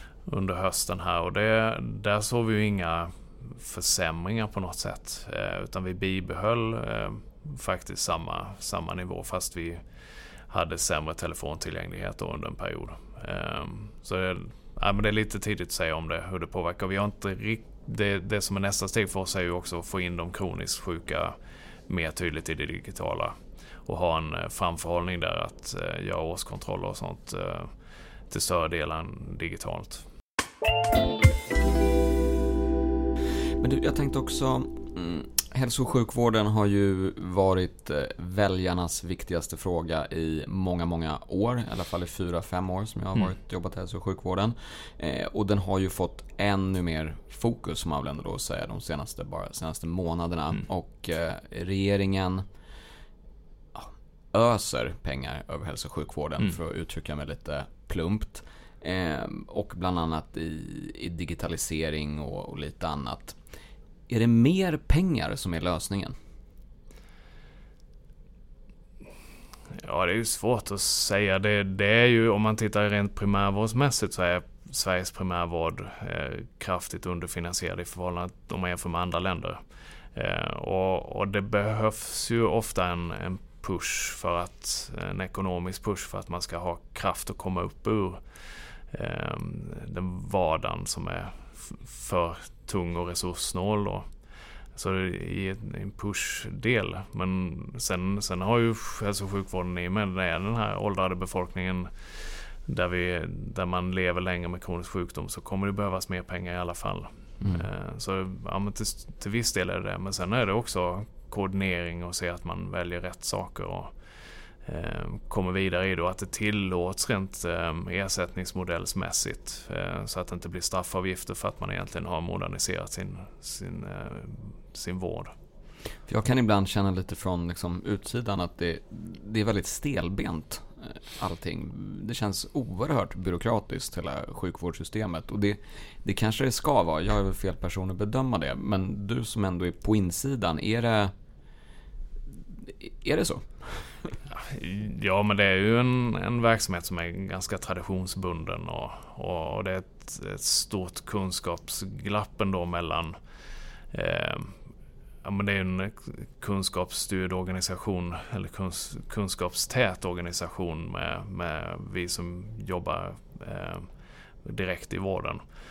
under hösten här och det, där såg vi ju inga försämringar på något sätt. Eh, utan vi bibehöll eh, faktiskt samma, samma nivå fast vi hade sämre telefontillgänglighet under en period. Eh, så det, ja, men det är lite tidigt att säga om det, hur det påverkar. Vi har inte det, det som är nästa steg för oss är ju också att få in de kroniskt sjuka mer tydligt i det digitala. Och ha en eh, framförhållning där att eh, göra årskontroller och sånt eh, till större delen digitalt. Men du, jag tänkte också, mm, Hälso och sjukvården har ju varit väljarnas viktigaste fråga i många, många år. I alla fall i fyra, fem år som jag har mm. varit, mm. jobbat i hälso och sjukvården. Eh, och den har ju fått ännu mer fokus, som man väl ändå då säga, de senaste, bara, senaste månaderna. Mm. Och eh, regeringen öser pengar över hälso och sjukvården, mm. för att uttrycka mig lite plumpt. Eh, och bland annat i, i digitalisering och, och lite annat. Är det mer pengar som är lösningen? Ja, det är ju svårt att säga. Det, det är ju, om man tittar rent primärvårdsmässigt så är Sveriges primärvård eh, kraftigt underfinansierad i förhållande om man jämför med andra länder. Eh, och, och, det behövs ju ofta en, en, push för att, en ekonomisk push för att man ska ha kraft att komma upp ur eh, den vardagen som är för tung och resurssnål. Då. Så i en pushdel. Men sen, sen har ju hälso och sjukvården i och med den här åldrade befolkningen där, vi, där man lever länge med kronisk sjukdom så kommer det behövas mer pengar i alla fall. Mm. Eh, så ja, till, till viss del är det det. Men sen är det också koordinering och se att man väljer rätt saker. Och, eh, kommer vidare i då att det tillåts rent eh, ersättningsmodellsmässigt. Eh, så att det inte blir straffavgifter för att man egentligen har moderniserat sin, sin, eh, sin vård. Jag kan ibland känna lite från liksom, utsidan att det, det är väldigt stelbent Eh, allting. Det känns oerhört byråkratiskt hela sjukvårdssystemet och det, det kanske det ska vara. Jag är väl fel person att bedöma det. Men du som ändå är på insidan, är det, är det så? Ja, men det är ju en, en verksamhet som är ganska traditionsbunden och, och det är ett, ett stort kunskapsglapp ändå mellan eh, ja, men det är en kunskapsstyrd organisation eller kuns, kunskapstät organisation med, med vi som jobbar eh, direkt i vården.